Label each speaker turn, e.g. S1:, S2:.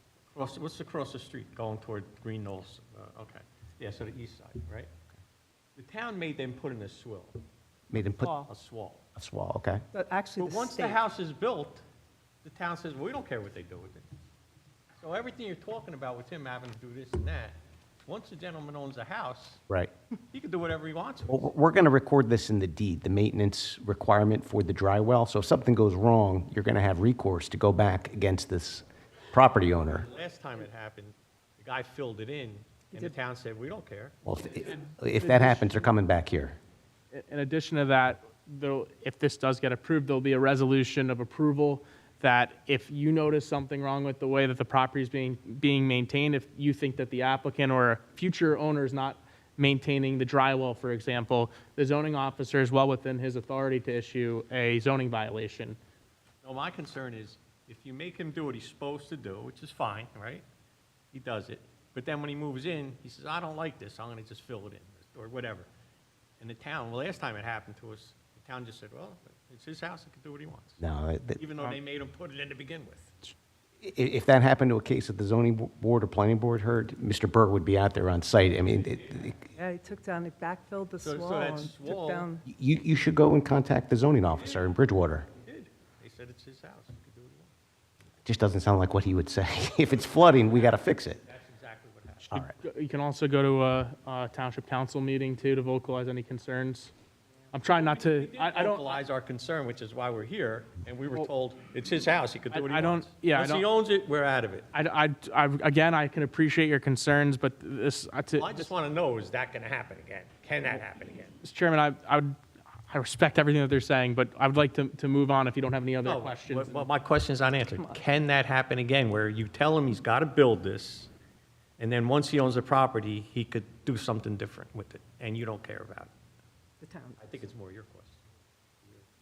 S1: Cross, what's across the street going toward Green Knolls? Uh, Okay, yeah, so the east side, right? The town made them put in a swill,
S2: Made them put,
S1: a swall.
S2: that's wall, okay.
S3: But actually,
S1: But
S3: the
S1: once the
S3: state,
S1: house is built, the town says, we don't care what they do with it. So everything you're talking about with him having to do this and that, once the gentleman owns a house,
S2: Right.
S1: He can do whatever he wants.
S2: Well, we're going to record this in the deed, the maintenance requirement for the dry well, so if something goes wrong, you're going to have recourse to go back against this property owner.
S1: Last time it happened, the guy filled it in, and the town said, we don't care.
S2: Well, if- if that happens, they're coming back here.
S4: In addition to that, though, if this does get approved, there'll be a resolution of approval that if you notice something wrong with the way that the property is being, being maintained, if you think that the applicant or a future owner is not maintaining the drywall, for example, the zoning officer is well within his authority to issue a zoning violation.
S1: No, my concern is, if you make him do what he's supposed to do, which is fine, right? He does it, but then when he moves in, he says, I don't like this, I'm gonna just fill it in, or whatever. And the town, well, last time it happened to us, the town just said, well, it's his house, he can do what he wants,
S2: No, that- that-
S1: even though they made him put it in to begin with.
S2: i- if that happened to a case that the zoning bo- board or planning board heard, Mr. Burr would be out there on site. I mean, it- it-
S3: yeah, he took down, it backfilled the
S1: So- so
S3: swall
S1: that
S3: and
S1: swall-
S3: took down.
S2: you, you should go and contact the zoning officer in Bridgewater.
S1: He did, they said it's his house, he could do what he wants.
S2: Just doesn't sound like what he would say. If it's flooding, we got to fix it.
S1: That's exactly what happened.
S2: All right.
S4: You can also go to a, a township council meeting too to vocalize any concerns. I'm trying not to, I, I don't.
S1: vocalize our concern, which is why we're here, and we were told, it's his house, he could
S4: I-
S1: do what he
S4: I don't-
S1: wants.
S4: yeah, I
S1: Once he
S4: don't-
S1: owns it, we're out of it.
S4: I, I, I, again, I can appreciate your concerns, but this, I, to,
S1: Well, I just want to know, is that going to happen again? Can that happen again?
S4: Mr. Chairman, I, I would, I respect everything that they're saying, but I would like to, to move on if you don't have any other
S1: No,
S4: questions.
S1: Well, my question's unanswered. Can that happen again, where you tell him he's got to build this, and then once he owns the property, he could do something different with it, and you don't care about it?
S3: The town.
S1: I think it's more your question.